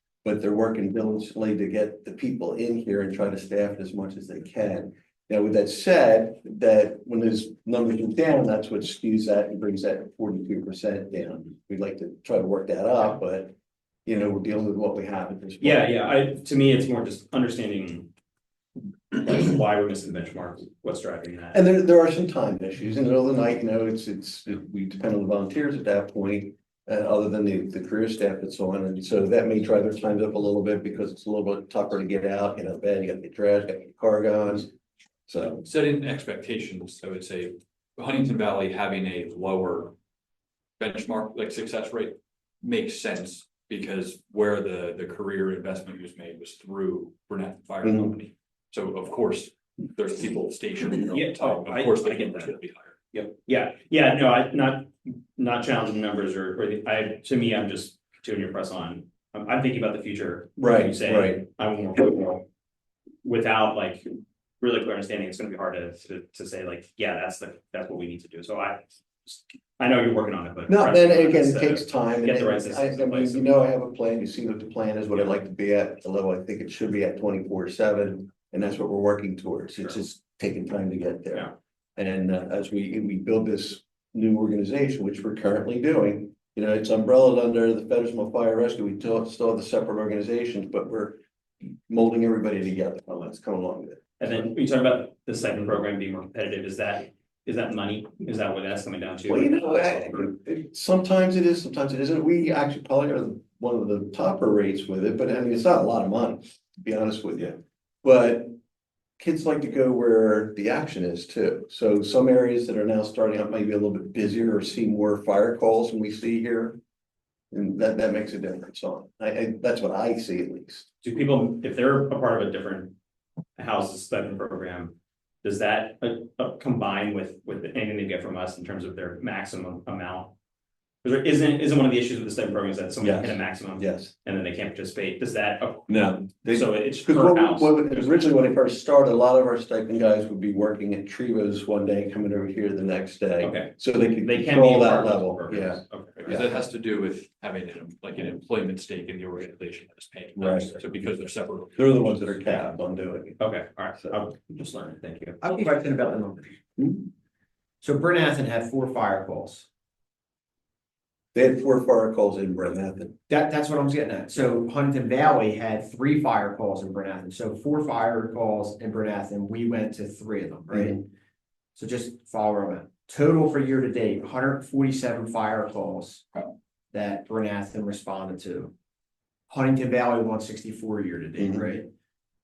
But they're working diligently to get the people in here and try to staff it as much as they can. Now, with that said, that when those numbers are down, that's what skews that and brings that forty-two percent down. We'd like to try to work that up, but you know, we're dealing with what we have at this. point. Yeah, yeah, I, to me, it's more just understanding. like, Why we're missing the benchmark, what's driving that, And there, there are some time issues in the middle of the night, you know, it's, it's, we depend on the volunteers at that point. Uh, other than the, the career staff that's on, and so that may drive their times up a little bit because it's a little bit tougher to get out, you know, bed, you gotta get dressed, gotta get car gone. So, setting expectations, I would say Huntington Valley having a lower benchmark, like success rate makes sense because where the, the career investment was made was through Burnett Fire Mhm. Company. So of course, there's people stationed. there all the Yeah, time. oh, I- Of course, I they get can that. be higher. yeah, yeah, no, I, not, not challenging numbers or, or the- I, to me, I'm just continuing to press on. I'm, I'm thinking about the future, Like you right, say. right, I'm more hopeful. Without like really clear understanding, it's gonna be hard to, to, to say like, yeah, that's the, that's what we need to do, so I. I know you're working on it, but. no, then again, It's, it uh, takes time. get the right and I, I systems in mean, place. you know, I have a plan, you see what the plan is, what I'd like to be at, the level I think it should be at twenty-four seven. And that's what we're working towards, it's Sure. just taking time to get there. Yeah. And uh, as we, we build this new organization, which we're currently doing, you know, it's umbrellaed under the Federal Fire Rescue. We still, still have the separate organizations, but we're molding everybody together. Well, Let's come along with it. And then you talk about the second program being more competitive, is that, is that money, is that what that's coming down to? Well, you know, I- it- sometimes it is, sometimes it isn't. We actually probably are one of the topper rates with it, but I mean, it's not a lot of money, to be honest with you. But kids like to go where the action is too. So some areas that are now starting out maybe a little bit busier or see more fire calls than we see here. And that, that makes a difference on, I, I, that's what I see at least. Do people, if they're a part of a different house's stipend program, does that uh, uh, combine with, with anything they get from us in terms of their maximum amount? Because isn't, isn't one of the issues with the stipend program is that someone Yes. hit a maximum Yes. and then they can't participate, does that, oh, No. so it's Because per what, house? what, originally when it first started, a lot of our stipend guys would be working at Trivas one day, coming over here the next day. Okay, So they could they can be. control a that part of those level, yeah. programs. Okay. Because that has to do with having an, like an employment stake in the organization that is paying. them. Right. So because they're separate. They're the ones that are capped on doing Okay, all right, So- I'm just learning, thank you. I have a question about the numbers. it. So Bernathen had four fire calls. They had four fire calls in Brenathan. That, that's what I'm getting at. So Huntington Valley had three fire calls in Bernathen. So four fire calls in Bernathen. We went to three of them, right? So just follow them up. Total for year to date, hundred forty-seven fire calls that Bernathen responded to. Huntington Valley one sixty-four year to date, Mhm. right?